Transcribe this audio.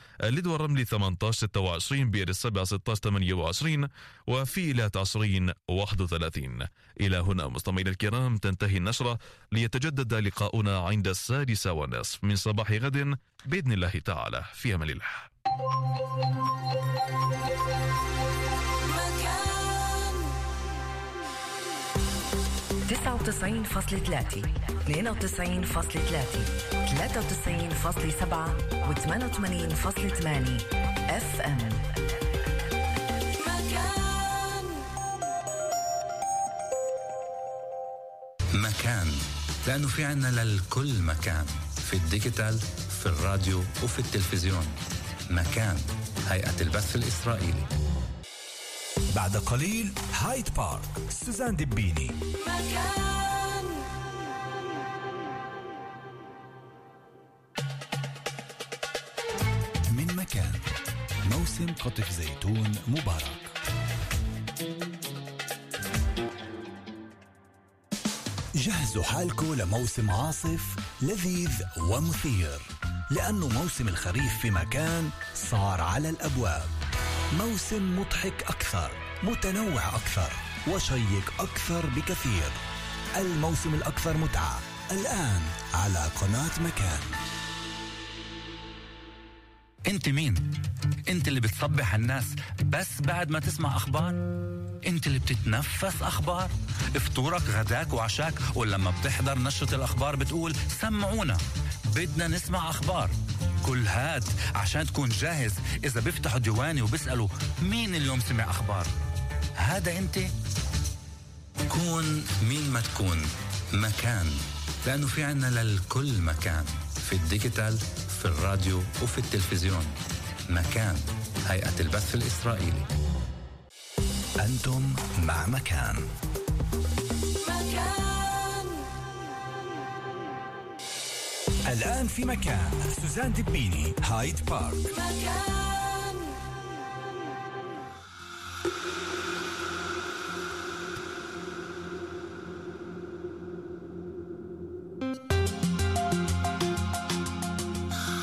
اللد والرمل 18 26 بئر السبع 16 28 وفي إيلات عشرين 31 إلى هنا مستمعينا الكرام تنتهي النشرة. ليتجدد لقاؤنا عند السادسة والنصف من صباح غد بإذن الله تعالى. في أمان الله. 99.3 92.3 93.7 و 88.8 اف ام مكان. لأنه في عنا للكل مكان. في الديجيتال في الراديو وفي التلفزيون. مكان. هيئة البث الإسرائيلي. بعد قليل هايد بارك سوزان دبيني من مكان موسم قطف زيتون مبارك. جهزوا حالكم لموسم عاصف لذيذ ومثير لأنه موسم الخريف في مكان صار على الأبواب. موسم مضحك أكثر متنوع أكثر وشيق أكثر بكثير الموسم الأكثر متعة الآن على قناة مكان أنت مين؟ أنت اللي بتصبح الناس بس بعد ما تسمع أخبار؟ أنت اللي بتتنفس أخبار؟ فطورك غداك وعشاك ولما بتحضر نشرة الأخبار بتقول سمعونا بدنا نسمع أخبار كل هاد عشان تكون جاهز إذا بيفتحوا ديواني وبيسألوا مين اليوم سمع أخبار. هذا أنت. كون مين ما تكون. مكان. لأنه في عنا للكل مكان. في الديجيتال في الراديو وفي التلفزيون. مكان. هيئة البث الإسرائيلي. أنتم مع مكان. الآن في مكان. سوزان دبيني هايد بارك. بحبك